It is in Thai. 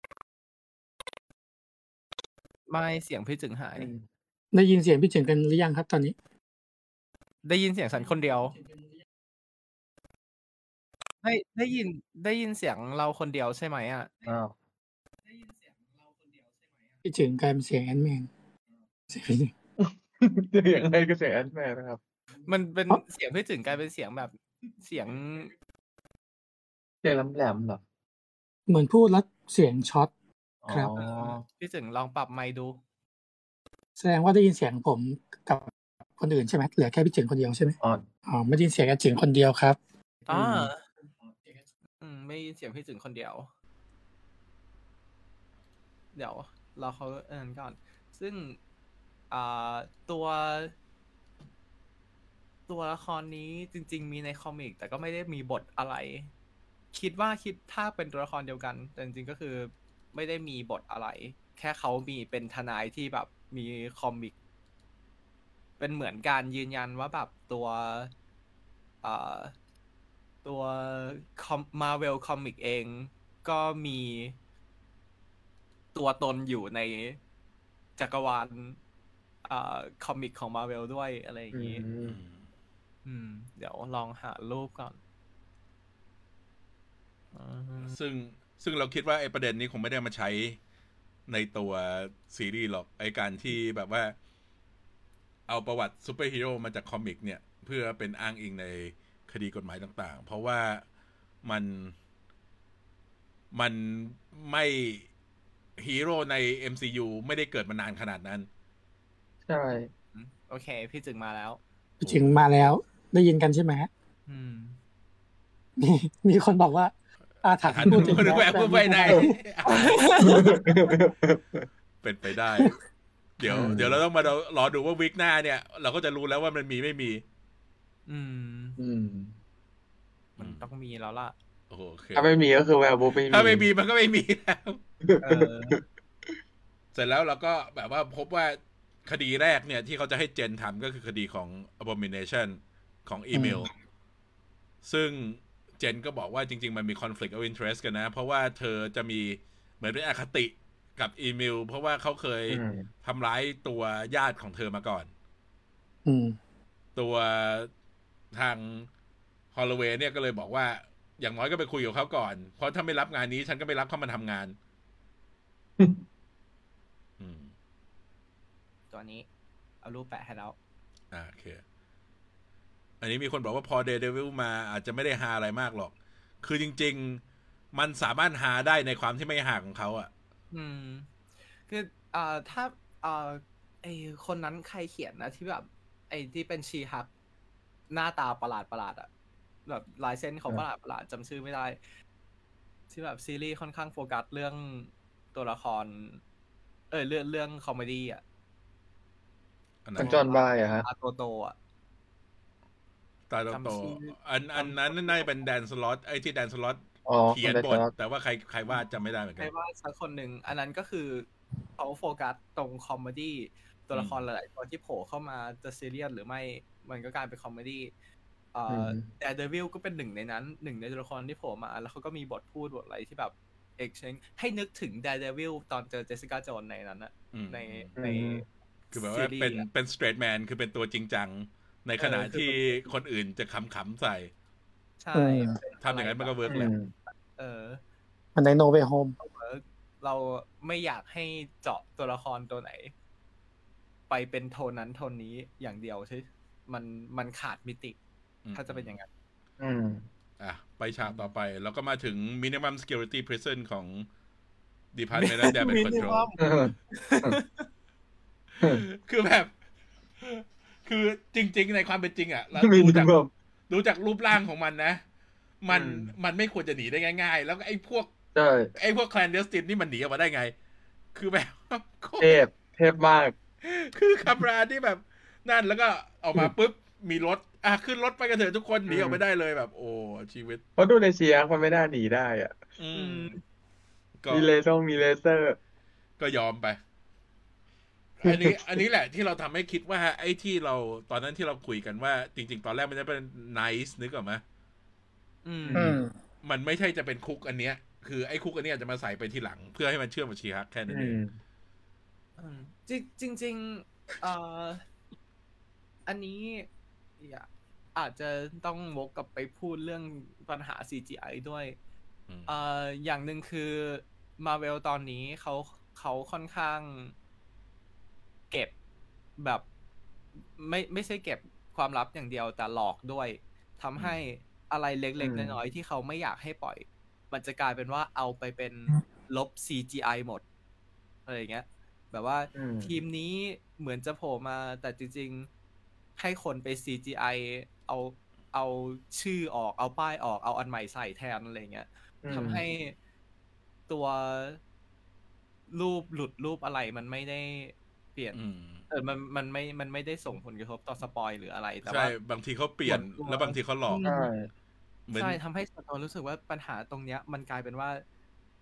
ไม่เสียงพี่จึงหาย อืม ได้ยินเสียงพี่เฉิงกันหรือยังครับตอนนี้ ได้ยินเสียงฉันคนเดียวได้ได้ยินได้ยินเสียงเราคนเดียวใช่ไหมอ่ะ อ้าว พี่เฉิงกลายเป็นเสียงแอนด์แมนเสียงพี่เฉิง เสียงอะไรก็เสียงแอนด์แมนนะครับ มันเป็น อ๋อ เสียงพี่จึงกลายเป็นเสียงแบบเสียง เสียงแหลมๆเหรอ เหมือนพูดแล้วเสียงช็อต อ๋อ ครับ พี่จึงลองปรับไมค์ดู แสดงว่าได้ยินเสียงผมกับคนอื่นใช่ไหมเหลือแค่พี่เฉิงคนเดียวใช่ไหม อ๋อ อ๋อไม่ได้ยินเสียงแอนเฉิงคนเดียวครับ อ่า อืม อืม ไม่ได้ยินเสียงพี่จึงคนเดียว เดี๋ยวเราเขาเอนนันก่อน ซึ่ง อ่า ตัว ตัวละครนี้จริง ๆ มีในคอมิก แต่ก็ไม่ได้มีบทอะไร คิดว่าคิดถ้าเป็นตัวละครเดียวกัน แต่จริงๆก็คือไม่ได้มีบทอะไร แค่เขามีเป็นทนายที่แบบมีคอมิก เป็นเหมือนการยืนยันว่าแบบตัวเอ่อตัวมาเวลคอมิกเองก็มีตัวตนอยู่ในจักรวาลเอ่อคอมิกของมาเวลด้วยอะไรอย่างนี้ อืม อืม เดี๋ยวลองหารูปก่อนอ่า ซึ่งซึ่งเราคิดว่าไอ้ประเด็นนี้คงไม่ได้มาใช้ในตัวซีรีส์หรอก ไอ้การที่แบบว่า เอาประวัติซูเปอร์ฮีโร่มาจากคอมิกเนี่ย เพื่อเป็นอ้างอิงในคดีกฎหมายต่างๆ เพราะว่ามันมันไม่ฮีโร่ใน MCU ไม่ได้เกิดมานานขนาดนั้น ใช่ โอเค พี่จึงมาแล้ว พี่เฉิงมาแล้ว ได้ยินกันใช่ไหมฮะ อืม มีมีคนบอกว่าอาถรรพ์ หัน พูดถึง คนแหวกพูดไปไหน เป็นไปได้ เดี๋ยว อืม เดี๋ยวเราต้องมารอดูว่าวิกหน้าเนี่ย เราก็จะรู้แล้วว่ามันมีไม่มี อืม อืม มันต้องมีแล้วล่ะ โอเค ถ้าไม่มีก็คือแวร์บูไม่มี ถ้าไม่มีมันก็ไม่มีแล้ว เออ เสร็จแล้วเราก็แบบว่าพบว่าคดีแรกเนี่ย ที่เขาจะให้เจนทำก็คือคดีของ abomination ของอีเมล ซึ่งเจนก็บอกว่าจริง ๆ มันมี conflict of interest กันนะ เพราะว่าเธอจะมีเหมือนเป็นอคติกับอีเมล เพราะว่าเขาเคย อืม ทำร้ายตัวญาติของเธอมาก่อน อืม ตัวทางฮอลลเวย์เนี่ยก็เลยบอกว่า อย่างน้อยก็ไปคุยกับเขาก่อน เพราะถ้าไม่รับงานนี้ ฉันก็ไม่รับเข้ามาทำงาน อืม ตัวนี้ เอารูปแปะให้แล้ว อ่าโอเค อันนี้มีคนบอกว่าพอเด e d เดวิลมาอาจจะไม่ได้ฮาอะไรมากหรอก คือจริง ๆ มันสามารถฮาได้ในความที่ไม่ฮาของเขาอะ อืม คืออ่าถ้าอ่าไอคนนั้นใครเขียนนะที่แบบ ไอที่เป็นชีฮัก หน้าตาประหลาดประหลาดอะแบบลายเส้นเขาประหลาดประหลาดจำชื่อไม่ได้ ที่แบบซีรีส์ค่อนข้างโฟกัสเรื่องตัวละคร เอยเรื่องเรื่องคอมเมดี้อะ อันไห มัน น จอห์นบายเหรอะฮะ อาโตโตอะ ตาโต จำชื่อ ๆอันอันนั้นน่าจะเป็นแดนสล็อตไอ้ที่แดนสล็อต อ๋อ เขียนบ ค ท นละ แต่ว่าใครใครวาดจำไม่ได้เหมือน ใค กั ร น ว่าสักคนหนึ่งอันนั้นก็คือเขาโฟกัสตรงคอมเมดี้ตัวละครหลายๆตัวที่โผล่เข้ามาจะซีเรียสหรือไม่มันก็กลายเป็นคอมเมดี้เอ่ออ ม แต่เดวิลก็เป็นหนึ่งในนั้น หนึ่งในตัวละครที่โผล่มา แล้วเขาก็มีบทพูดบทอะไรที่แบบเอกเชนให้นึกถึงเดวิลตอนเจอเจสสิก้าโจนในนั้นนะ อืม ใน อืม ใน คือแบบว่า ซีรีส์ เป็น อะ เป็นสเตรทแมนคือเป็นตัวจริงจัง ในขณะ เออคือ ที่คนอื่นจะขำขำๆใส่ ใช่ อืม เป็ ทำอย่างนั้นมันก็เวิร์ก อื แหละ ม เออ มันในโนเวโฮม เราไม่อยากให้เจาะตัวละครตัวไหน ไปเป็นโทนนั้นโทนนี้อย่างเดียวใช่มันมันขาดมิติ ถ้าจะเป็นอย่างนั้น อืม อ่ะ ไปฉากต่อไป แล้วก็มาถึง minimum security prison ของ Department of Damage Control คือแบบ คือจริง ๆ ในความเป็นจริง อ่ะ แล้ว มี ดู ดู จาก แบบ ดูจากรูปร่างของมันนะ มัน อืม มันไม่ควรจะหนีได้ง่าย ๆ แล้วก็ไอ้พวก ใช่ ไอ้พวกแคลนเดสตินนี่มันหนีออกมาได้ไง คือแบบ โคต เท ร พ เทพมาก คือคาราที่แบบ นั่นแล้วก็ออกมาปุ๊บ มีรถ อ่ะขึ้นรถไปกันเถอะทุกคนหนีออกไปได้เลยแบบ โอ้ชีวิต เพราะดูในเชียร์มันไม่น่าหนีได้อ่ะ อื อื ม ม ก็ มีเลเซอร์มีเลเซอร์ ก็ยอมไป อันนี้ อันนี้แหละที่เราทำให้คิดว่า ไอ้ที่เราตอนนั้นที่เราคุยกันว่า จริง ๆ ตอนแรกมันจะเป็น nice นึกออกไหม อืม อืม มันไม่ใช่จะเป็นคุกอันเนี้ย คือไอ้คุกอันเนี้ยจะมาใส่ไปทีหลัง เพื่อให้มันเชื่อมกับชีฮักแค่นั้น อื เอง ม อืมจริงจริงจริงเอ่ออันนี้อย่าอาจจะต้องวกกลับไปพูดเรื่องปัญหา CGI ด้วย อืม เอ่ออย่างหนึ่งคือมาเวลตอนนี้เขาเขาค่อนข้าง เก็บแบบ ไม่ไม่ใช่เก็บความลับอย่างเดียวแต่หลอกด้วยทำให้อะไรเล็ก อืม ๆน้อยๆที่เขาไม่อยากให้ปล่อย มันจะกลายเป็นว่าเอาไปเป็นลบ CGI หมดอะไรอย่างเงี้ย แบบว่า อืม ทีมนี้เหมือนจะโผล่มาแต่จริงๆ ให้คนไป CGI เอาเอาชื่อออกเอาป้ายออกเอาอันใหม่ใส่แทนอะไรเงี้ย อืม ทำให้ตัวรูปหลุดรูปอะไรมันไม่ได้เปลี่ยน อืม เออมันมันไม่มันไม่ได้ส่งผลกระทบต่อสปอยหรืออะไรแต่ ใช่ ว่า บางทีเขาเปลี่ยน ตัว แล้วบางทีเขาหลอก ใช่ เหมือน ใช่ทำให้ส่วนตัวรู้สึกว่าปัญหาตรงเนี้ย มันกลายเป็นว่า